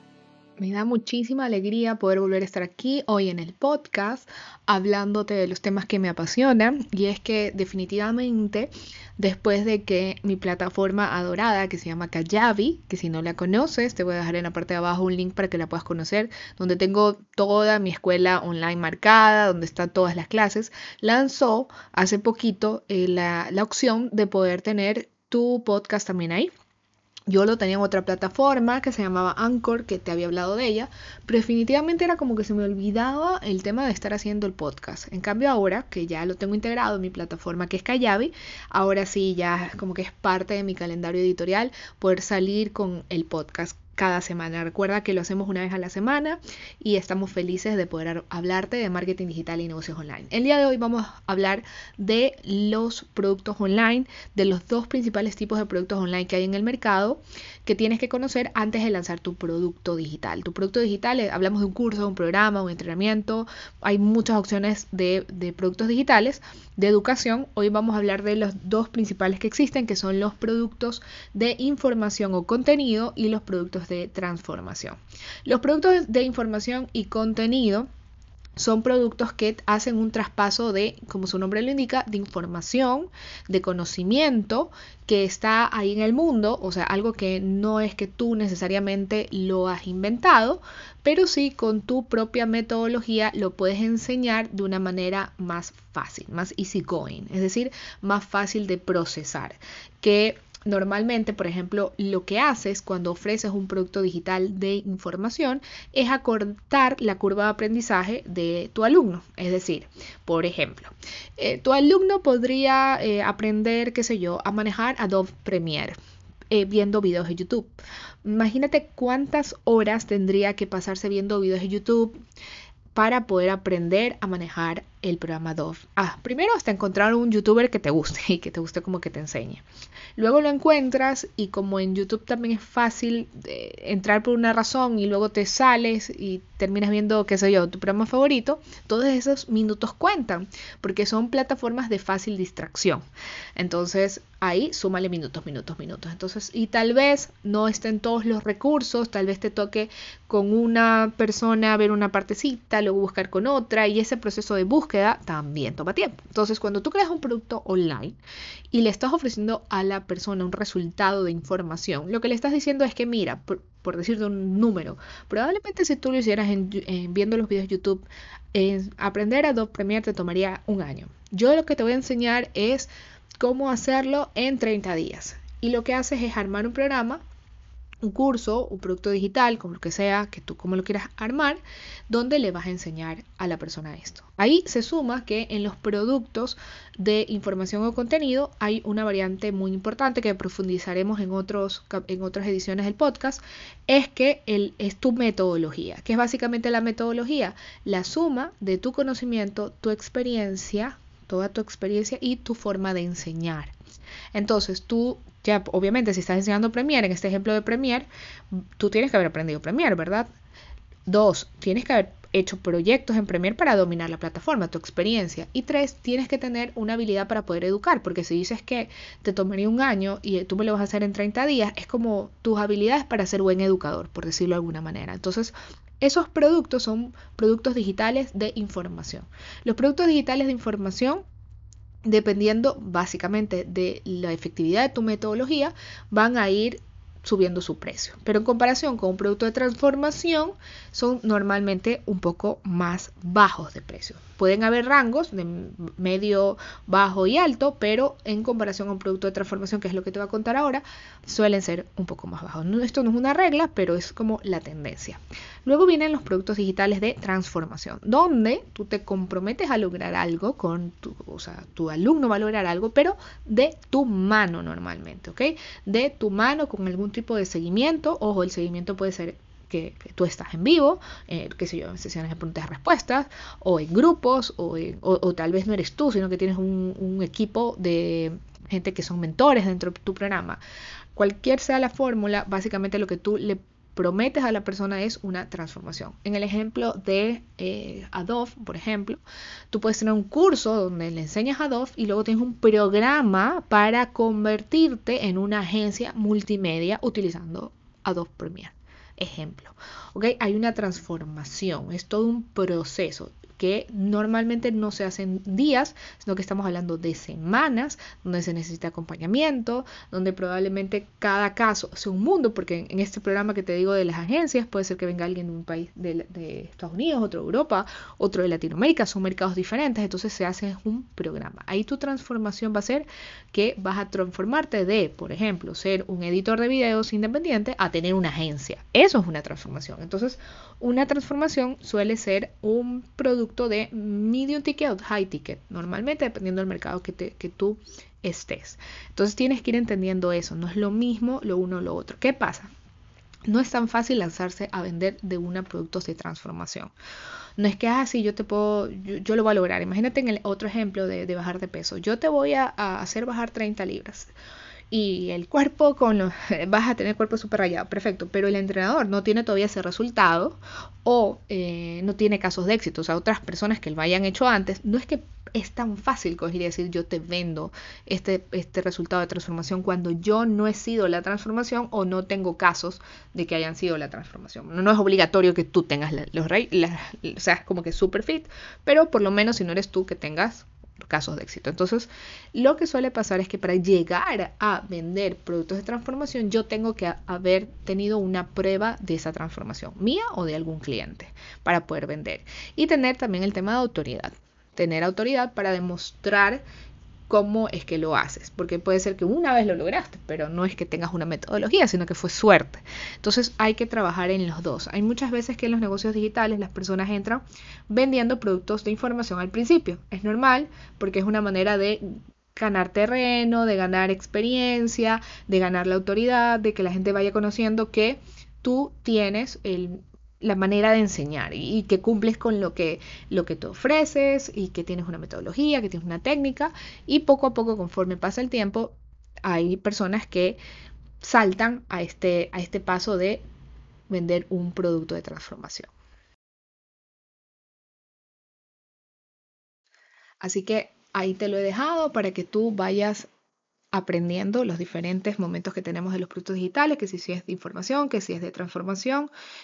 Me da muchísima alegría poder volver a estar aquí hoy en el podcast hablándote de los temas que me apasionan y es que definitivamente después de que mi plataforma adorada que se llama Kajabi, que si no la conoces te voy a dejar en la parte de abajo un link para que la puedas conocer, donde tengo toda mi escuela online marcada, donde están todas las clases, lanzó hace poquito eh, la, la opción de poder tener tu podcast también ahí. Yo lo tenía en otra plataforma que se llamaba Anchor, que te había hablado de ella, pero definitivamente era como que se me olvidaba el tema de estar haciendo el podcast. En cambio ahora, que ya lo tengo integrado en mi plataforma que es Kayabi, ahora sí ya como que es parte de mi calendario editorial poder salir con el podcast cada semana. Recuerda que lo hacemos una vez a la semana y estamos felices de poder hablarte de marketing digital y negocios online. El día de hoy vamos a hablar de los productos online, de los dos principales tipos de productos online que hay en el mercado que tienes que conocer antes de lanzar tu producto digital. Tu producto digital, eh, hablamos de un curso, un programa, un entrenamiento, hay muchas opciones de, de productos digitales de educación. Hoy vamos a hablar de los dos principales que existen, que son los productos de información o contenido y los productos de transformación. Los productos de información y contenido son productos que hacen un traspaso de, como su nombre lo indica, de información, de conocimiento que está ahí en el mundo, o sea, algo que no es que tú necesariamente lo has inventado, pero sí con tu propia metodología lo puedes enseñar de una manera más fácil, más easygoing, es decir, más fácil de procesar, que Normalmente, por ejemplo, lo que haces cuando ofreces un producto digital de información es acortar la curva de aprendizaje de tu alumno. Es decir, por ejemplo, eh, tu alumno podría eh, aprender, qué sé yo, a manejar Adobe Premiere. Eh, viendo videos de YouTube. Imagínate cuántas horas tendría que pasarse viendo videos de YouTube para poder aprender a manejar el programa Dove. Ah, primero hasta encontrar un youtuber que te guste y que te guste como que te enseñe. Luego lo encuentras y como en YouTube también es fácil eh, entrar por una razón y luego te sales y terminas viendo, qué sé yo, tu programa favorito, todos esos minutos cuentan porque son plataformas de fácil distracción. Entonces ahí súmale minutos, minutos, minutos. Entonces, y tal vez no estén todos los recursos, tal vez te toque con una persona ver una partecita, luego buscar con otra y ese proceso de búsqueda queda también toma tiempo. Entonces, cuando tú creas un producto online y le estás ofreciendo a la persona un resultado de información, lo que le estás diciendo es que, mira, por, decirte un número, probablemente si tú lo hicieras en, viendo los videos de YouTube, aprender Adobe Premiere te tomaría un año. Yo lo que te voy a enseñar es cómo hacerlo en 30 días. Y lo que haces es armar un programa un curso, un producto digital, como lo que sea, que tú como lo quieras armar, donde le vas a enseñar a la persona esto. Ahí se suma que en los productos de información o contenido hay una variante muy importante que profundizaremos en, otros, en otras ediciones del podcast, es que el, es tu metodología, que es básicamente la metodología, la suma de tu conocimiento, tu experiencia, toda tu experiencia y tu forma de enseñar. Entonces, tú obviamente, si estás enseñando Premiere, en este ejemplo de Premiere, tú tienes que haber aprendido Premiere, ¿verdad? Dos, tienes que haber hecho proyectos en Premiere para dominar la plataforma, tu experiencia. Y tres, tienes que tener una habilidad para poder educar, porque si dices que te tomaría un año y tú me lo vas a hacer en 30 días, es como tus habilidades para ser buen educador, por decirlo de alguna manera. Entonces, esos productos son productos digitales de información. Los productos digitales de información dependiendo básicamente de la efectividad de tu metodología, van a ir subiendo su precio. Pero en comparación con un producto de transformación, son normalmente un poco más bajos de precio. Pueden haber rangos de medio, bajo y alto, pero en comparación a un producto de transformación, que es lo que te voy a contar ahora, suelen ser un poco más bajos. Esto no es una regla, pero es como la tendencia. Luego vienen los productos digitales de transformación, donde tú te comprometes a lograr algo con tu, o sea, tu alumno va a lograr algo, pero de tu mano normalmente, ¿ok? De tu mano con algún tipo de seguimiento. Ojo, el seguimiento puede ser que, tú estás en vivo, eh, qué sé yo, en sesiones de preguntas y respuestas, o en grupos, o, o, tal vez no eres tú, sino que tienes un, un, equipo de gente que son mentores dentro de tu programa cualquier sea la fórmula, básicamente lo que tú le prometes a la persona es una transformación. En el ejemplo de eh, Adobe, por ejemplo, tú puedes tener un curso donde le enseñas Adobe y luego tienes un programa para convertirte en una agencia multimedia utilizando Adobe Premiere. Ejemplo, ¿ok? Hay una transformación, es todo un proceso que normalmente no se hacen días, sino que estamos hablando de semanas, donde se necesita acompañamiento, donde probablemente cada caso sea un mundo, porque en este programa que te digo de las agencias, puede ser que venga alguien de un país de, Estados Unidos, otro de Europa, otro de Latinoamérica, son mercados diferentes, entonces se hace un programa. Ahí tu transformación va a ser que vas a transformarte de, por ejemplo, ser un editor de videos independiente a tener una agencia. Eso es una transformación. Entonces, una transformación suele ser un producto de medium ticket o high ticket, normalmente dependiendo del mercado que, que tú estés. Entonces tienes que ir entendiendo eso, no es lo mismo lo uno o lo otro. ¿Qué pasa? No es tan fácil lanzarse a vender de una productos de transformación. No es que, ah, yo te puedo, yo, lo voy a lograr. Imagínate en el otro ejemplo de, bajar de peso. Yo te voy a, hacer bajar 30 libras y el cuerpo con lo, vas a tener cuerpo súper rayado, perfecto, pero el entrenador no tiene todavía ese resultado o eh, no tiene casos de éxito, o sea, otras personas que lo hayan hecho antes, no es que es tan fácil coger y decir yo te vendo este, este resultado de transformación cuando yo no he sido la transformación o no tengo casos de que hayan sido la transformación. No, es obligatorio que tú tengas los rey, o sea, como que super fit, pero por lo menos si no eres tú que tengas casos de éxito. Entonces, lo que suele pasar es que para llegar a vender productos de transformación, yo tengo que haber tenido una prueba de esa transformación, mía o de algún cliente, para poder vender. Y tener también el tema de autoridad. Tener autoridad para demostrar cómo es que lo haces, porque puede ser que una vez lo lograste, pero no es que tengas una metodología, sino que fue suerte. Entonces hay que trabajar en los dos. Hay muchas veces que en los negocios digitales las personas entran vendiendo productos de información al principio. Es normal porque es una manera de ganar terreno, de ganar experiencia, de ganar la autoridad, de que la gente vaya conociendo que tú tienes el la manera de enseñar y, que cumples con lo que, lo que te ofreces y que tienes una metodología, que tienes una técnica y poco a poco conforme pasa el tiempo hay personas que saltan a este, a este paso de vender un producto de transformación. Así que ahí te lo he dejado para que tú vayas aprendiendo los diferentes momentos que tenemos de los productos digitales, que si, es de información, que si es de transformación.